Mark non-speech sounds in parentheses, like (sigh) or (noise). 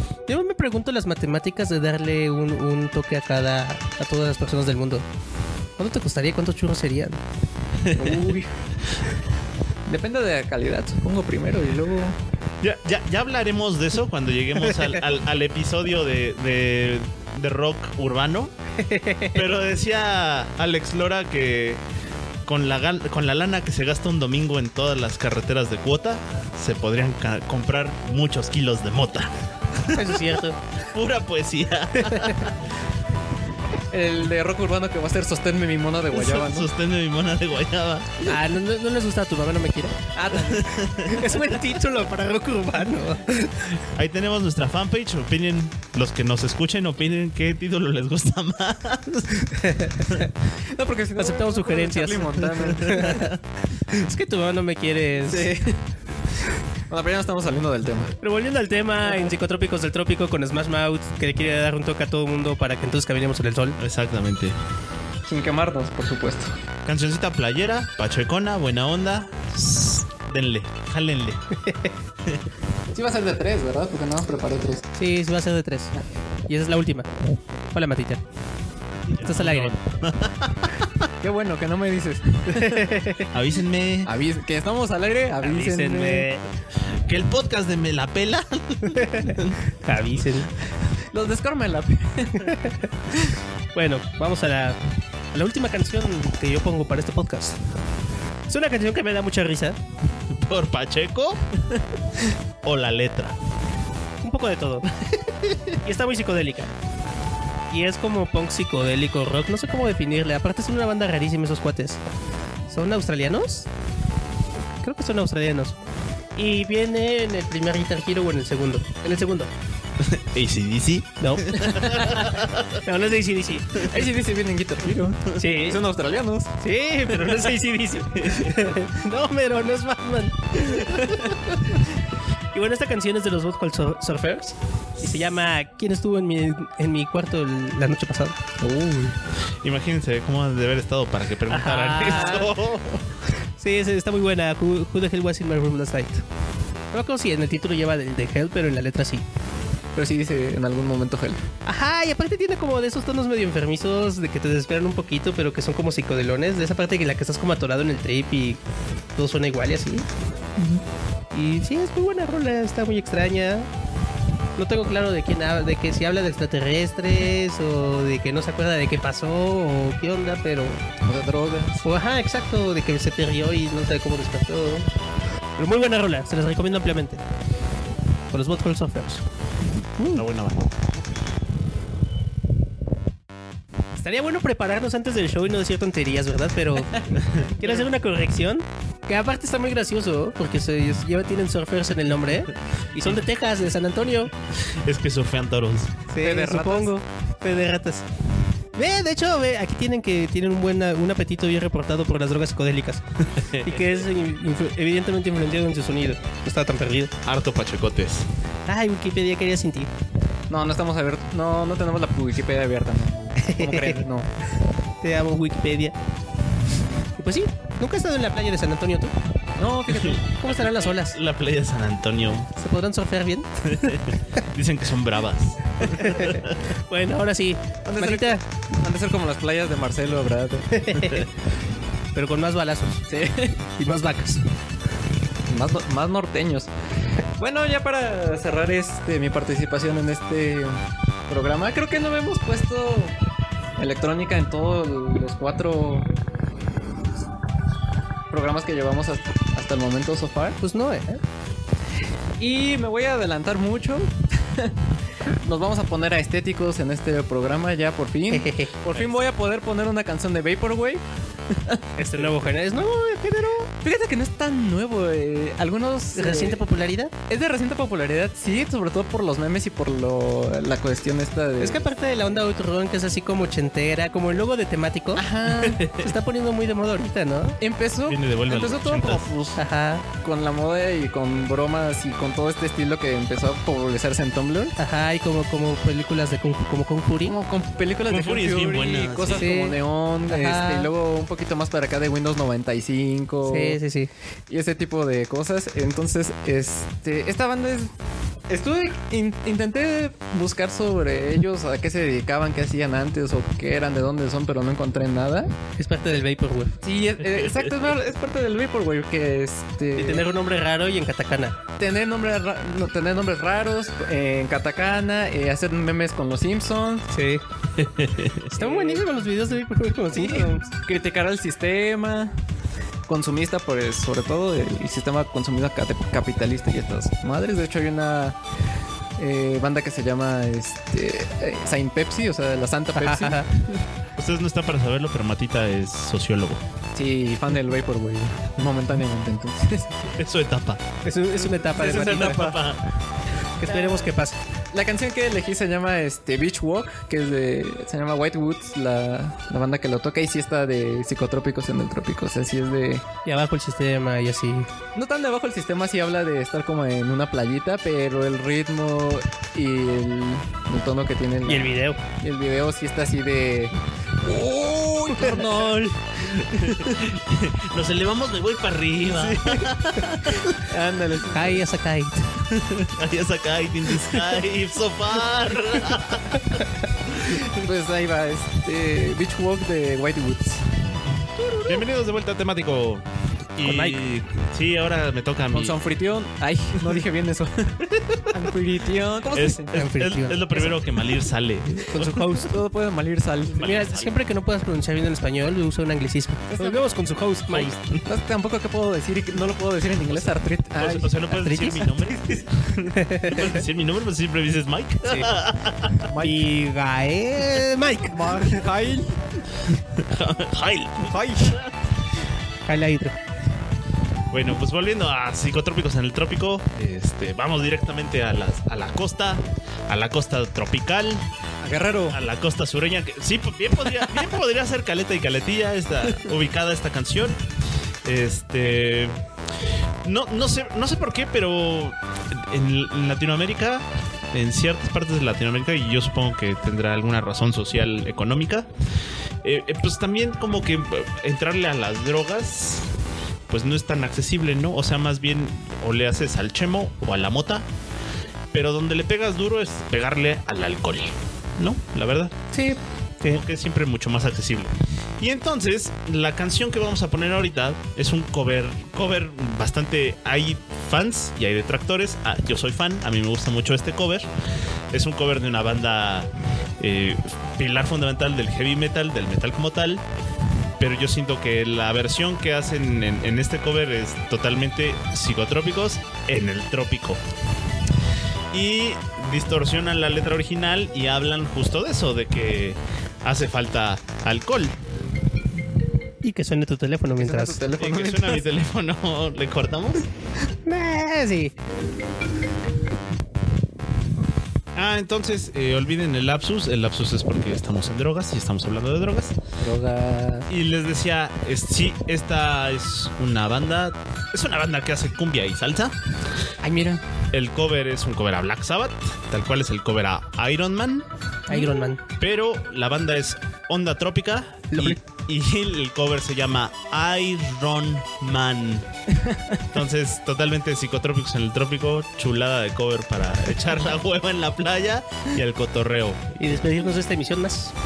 Yo me pregunto las matemáticas de darle un, un toque a cada. a todas las personas del mundo. ¿Cuánto te costaría? ¿Cuántos churros serían? Uy. Depende de la calidad, supongo, primero y luego. Ya, ya, ya hablaremos de eso cuando lleguemos al, al- al episodio de, de- de rock urbano. Pero decía Alex Lora que con la, gan- con la lana que se gasta un domingo en todas las carreteras de cuota, se podrían ca- comprar muchos kilos de mota. Eso es cierto. Pura poesía. El de rock urbano que va a ser Sosténme mi mona de guayaba, ¿no? Sostén de mi mona de guayaba. Ah, no, no- no les gusta a tu mamá, no me quiere. Ah, Es buen título para rock urbano. Ahí tenemos nuestra fanpage. Opinen, los que nos escuchen, opinen qué título les gusta más. (laughs) no, porque si no. Aceptamos sugerencias. Charlie Montana. Es que tu mamá no me quiere. (laughs) Sí. Bueno, pero ya no estamos saliendo del tema. Pero volviendo al tema en Psicotrópicos del Trópico con Smash Mouth, que le quiere dar un toque a todo el mundo para que entonces caminemos sobre el sol. Exactamente. Sin quemarnos, por supuesto. Cancioncita playera, pachecona, buena onda. Sss, Denle, jálenle. Sí va a ser de tres, ¿verdad? Porque no nos preparé tres. Sí, sí va a ser de tres. Y esa es la última. Hola, Matita. Estás al aire. Qué bueno que no me dices. Avísenme Avis- que estamos al aire, avísenme. que el podcast de Me la pela. (laughs) Avisen. Los descormen la Bueno, vamos a la, a la última canción que yo pongo para este podcast. Es una canción que me da mucha risa. ¿Por Pacheco? (laughs) ¿O la letra? Un poco de todo. (laughs) Y está muy psicodélica. Y es como punk psicodélico rock. No sé cómo definirle. Aparte son una banda rarísima esos cuates. ¿Son australianos? Creo que son australianos. Y viene en el primer Guitar Hero o en el segundo. En el segundo. ACDC. No. no, no es de (laughs) ACDC. Ahí sí dice bien en Guitar Hero. Sí. Son australianos. Sí, pero no es ACDC. no, pero no es Batman. y bueno, esta canción es de los Vodka Sur- Surfers. Y se llama ¿Quién estuvo en mi, en mi cuarto el- la noche pasada? Imagínense cómo han de haber estado para que preguntaran Ajá. eso. Sí, es- está muy buena. Who, who the hell was in my room last night? No me acuerdo si en el título lleva del de Hell, pero en la letra sí. Pero sí dice en algún momento Hell. Ajá, y aparte tiene como de esos tonos medio enfermizos de que te desesperan un poquito, pero que son como psicodelones, de esa parte en la que estás como atorado en el trip y todo suena igual y así. Y sí, es muy buena rola, está muy extraña. No tengo claro de quién habla, de que si habla de extraterrestres o de que no se acuerda de qué pasó o qué onda, pero. O de drogas. o ajá, exacto, de que se perdió y no sabe cómo despertó. Pero muy buena rola, se las recomiendo ampliamente. Por los Butthole Softwares. Una buena banda. Estaría bueno prepararnos antes del show y no decir tonterías, ¿verdad? (laughs) Pero quiero hacer una corrección. Que aparte está muy gracioso, porque se lleva, tienen surfers en el nombre. Y son de Texas, de San Antonio. Es que surfean toros. Sí, Fe de ratas. supongo. Fe de ratas. Ve, de hecho, ve, aquí tienen que tienen un buen un apetito bien reportado por las (laughs) drogas psicodélicas. y que es in- influ- evidentemente influenciado en su sonido. No estaba tan perdido. Harto pachecotes. Ay, Wikipedia quería sin ti. No, no estamos abiertos. No, no tenemos la Wikipedia abierta. ¿no? ¿Cómo creen? No. Te amo, Wikipedia. Y pues sí, nunca he estado en la playa de San Antonio tú. No, fíjate. ¿Cómo estarán las olas? La playa de San Antonio. ¿Se podrán surfear bien? Dicen que son bravas. Bueno, ahora sí. ¿Dónde Manita, Han de ser como las playas de Marcelo, ¿verdad? pero con más balazos Sí. (laughs) y más vacas. Más, no- más norteños. Bueno, ya para cerrar este mi participación en este programa, creo que no hemos puesto electrónica en todos los cuatro programas que llevamos hasta, hasta el momento so far. Pues no, ¿eh? Y me voy a adelantar mucho. (laughs) Nos vamos a poner a (laughs) estéticos en este programa ya por fin. Por fin voy a poder poner una canción de Vaporwave Este nuevo género. ¿Es nuevo de género? Fíjate que no es tan nuevo. eh, Algunos. ¿De reciente eh, popularidad? es de reciente popularidad, sí, sobre todo por los memes y por lo, la cuestión esta de. Es que aparte de la onda Outrun, que es así como ochentera, como el logo de temático, Ajá. (laughs) se está poniendo muy de moda ahorita, ¿no? Empezó. Viene de vuelta a los Empezó todo como 80s. pues, Ajá, con la moda y con bromas y con todo este estilo que empezó a popularizarse en Tumblr. ajá, y como, como películas de Kung, como Kung Fury. Como con películas Kung de Fury es bien buena, y cosas sí. como Neón, Ajá. este, y luego un poquito más para acá de Windows 95 Sí, sí, sí. y ese tipo de cosas. Entonces, este, esta banda es. Estuve, in- intenté buscar sobre ellos, a qué se dedicaban, qué hacían antes o qué eran, de dónde son, pero no encontré nada. Es parte del Vaporwave. Sí, es- eh, exacto, es, mar- es parte del Vaporwave que este... Y tener un nombre raro y en katakana. tener nombres ra- no, tener nombres raros eh, en katakana eh, hacer memes con los Simpsons Sí. Están buenísimos los videos de Vaporwave como sí, Simpsons. criticar al sistema consumista pues sobre todo el sistema consumista cate- capitalista y estas madres de hecho hay una eh, banda que se llama este eh, Saint Pepsi o sea la Santa (laughs) Pepsi Ustedes no están para saberlo, pero Matita es sociólogo. sí fan del vaporwave momentáneamente entonces Es su etapa. Es, un- es una etapa de Esa es la Matita etapa. que esperemos que pase. La canción que elegí se llama este, Beach Walk, que es de, se llama White Woods, la, la banda que lo toca y sí está de psicotrópicos en el trópico, o sea, sí es de... Y abajo el sistema y así. No tan debajo el sistema, sí habla de estar como en una playita, pero el ritmo y el, el tono que tiene la- Y el video. y el video sí está así de... ¡Uy, carnal! Nos elevamos, me voy para arriba. (laughs) Ándale. Kai as a kite. Allá acá, in the sky, so far. Pues ahí va, este, Beach Walk de White Woods. Bienvenidos de vuelta a temático. Y Con Mike. sí, ahora me toca a mí. Con Sanfritión. Ay, no dije bien (laughs) eso. Sanfritión. ¿Cómo se Es, dice? es- es- es lo primero que Malir sale. Con su host. Todo puede malir sal. Mira, siempre que no puedas pronunciar bien el español, usa un anglicismo. Nos vemos con su host, Mike. No, tampoco que puedo decir y que no lo puedo decir en inglés artrit. O, Ay, o sea, no puedes decir mi nombre. (laughs) No puedes decir mi nombre, pero siempre dices Mike. Mike. Y Gael. Mike. Ay, Heil. (laughs) ay. Gael Aydra. Bueno, pues volviendo a psicotrópicos en el trópico, este, vamos directamente a, las, a la costa, a la costa tropical, Guerrero. a la costa sureña. Que, sí, pues, bien podría, bien podría ser Caleta y Caletilla esta, ubicada esta canción. Este. No, no, sé, no sé por qué, pero en, en Latinoamérica, en ciertas partes de Latinoamérica, y yo supongo que tendrá alguna razón social, económica, eh, eh, pues también como que eh, entrarle a las drogas, pues no es tan accesible, ¿no? O sea, más bien o le haces al chemo o a la mota, pero donde le pegas duro es pegarle al alcohol, ¿no? La verdad Sí. como que es siempre mucho más accesible. Y entonces, la canción que vamos a poner ahorita es un cover, cover bastante. Hay fans y hay detractores. Ah, yo soy fan, a mí me gusta mucho este cover. Es un cover de una banda eh, pilar fundamental del heavy metal, del metal como tal. Pero yo siento que la versión que hacen en, en este cover es totalmente psicotrópicos en el trópico. Y distorsionan la letra original y hablan justo de eso, de que hace falta alcohol. Y que suene tu teléfono Mientras tu mientras. Eh, teléfono. que suena mi teléfono, (laughs) ¿le cortamos? Eh, sí. Ah, entonces eh, olviden el lapsus. El lapsus es porque estamos en drogas y estamos hablando de drogas. Droga. Y les decía, es- sí, esta es una banda, es una banda que hace cumbia y salsa. Ay, mira. El cover es un cover a Black Sabbath, tal cual es el cover a Iron Man. Iron Man. Pero la banda es Onda Trópica y, Lovely. y el cover se llama Iron Man. Entonces, totalmente psicotrópicos en el trópico, chulada de cover para echar la hueva en la playa y el cotorreo. Y despedirnos de esta emisión más.